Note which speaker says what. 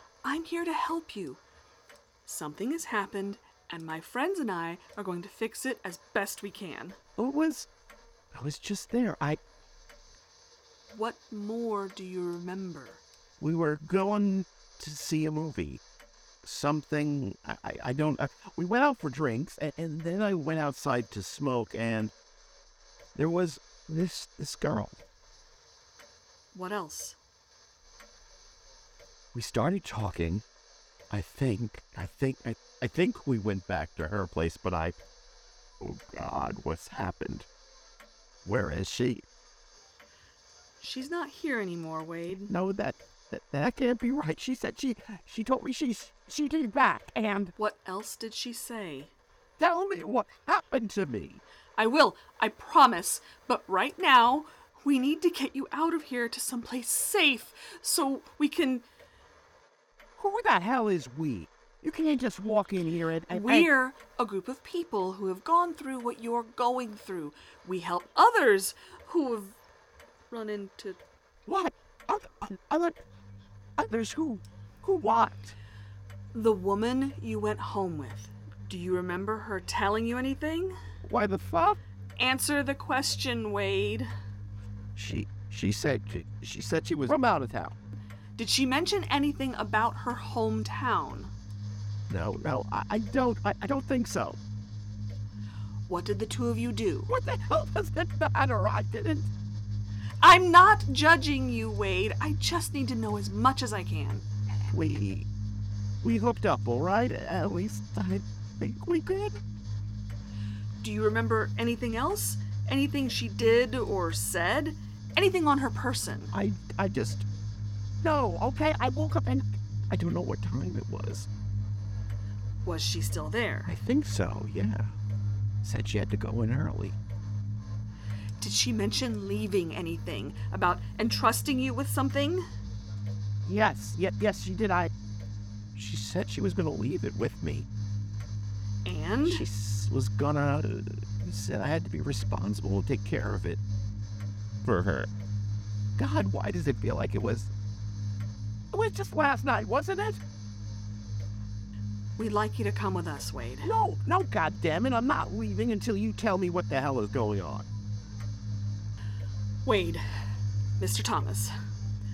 Speaker 1: I'm here to help you. Something has happened, and my friends and I are going to fix it as best we can.
Speaker 2: It was. I was just there. I.
Speaker 1: What more do you remember?
Speaker 2: We were going to see a movie. Something. I, I, I don't. I, we went out for drinks, and, and then I went outside to smoke, and there was this this girl.
Speaker 1: What else?
Speaker 2: We started talking. I think. I think. I, I think we went back to her place, but I. Oh God, what's happened? Where is she?
Speaker 1: She's not here anymore, Wade.
Speaker 2: No, that that, that can't be right. She said she she told me she's she came back and
Speaker 1: What else did she say?
Speaker 2: tell me what happened to me.
Speaker 1: I will, I promise. But right now, we need to get you out of here to someplace safe so we can.
Speaker 2: Who the hell is we? You can't just walk in here and, and- and-
Speaker 1: We're a group of people who have gone through what you're going through. We help others who have run into.
Speaker 2: what other other others who who what?
Speaker 1: The woman you went home with. Do you remember her telling you anything?
Speaker 2: Why the fuck?
Speaker 1: Answer the question, Wade.
Speaker 2: She she said she, she said she was from out of town.
Speaker 1: Did she mention anything about her hometown?
Speaker 2: No, no, I, I don't I, I don't think so.
Speaker 1: What did the two of you do?
Speaker 2: What the hell does it matter? I didn't
Speaker 1: I'm not judging you, Wade. I just need to know as much as I can.
Speaker 2: We we hooked up, all right? At least I think we did.
Speaker 1: Do you remember anything else? Anything she did or said? Anything on her person?
Speaker 2: I I just no. Okay, I woke up and I don't know what time it was.
Speaker 1: Was she still there?
Speaker 2: I think so. Yeah, said she had to go in early.
Speaker 1: Did she mention leaving anything about entrusting you with something?
Speaker 2: Yes, yes, yes, she did. I. She said she was gonna leave it with me.
Speaker 1: And
Speaker 2: She s- was gonna. uh, Said I had to be responsible and take care of it. For her. God, why does it feel like it was? It was just last night, wasn't it?
Speaker 1: We'd like you to come with us, Wade.
Speaker 2: No, no, goddammit, I'm not leaving until you tell me what the hell is going on.
Speaker 1: Wade, Mr. Thomas,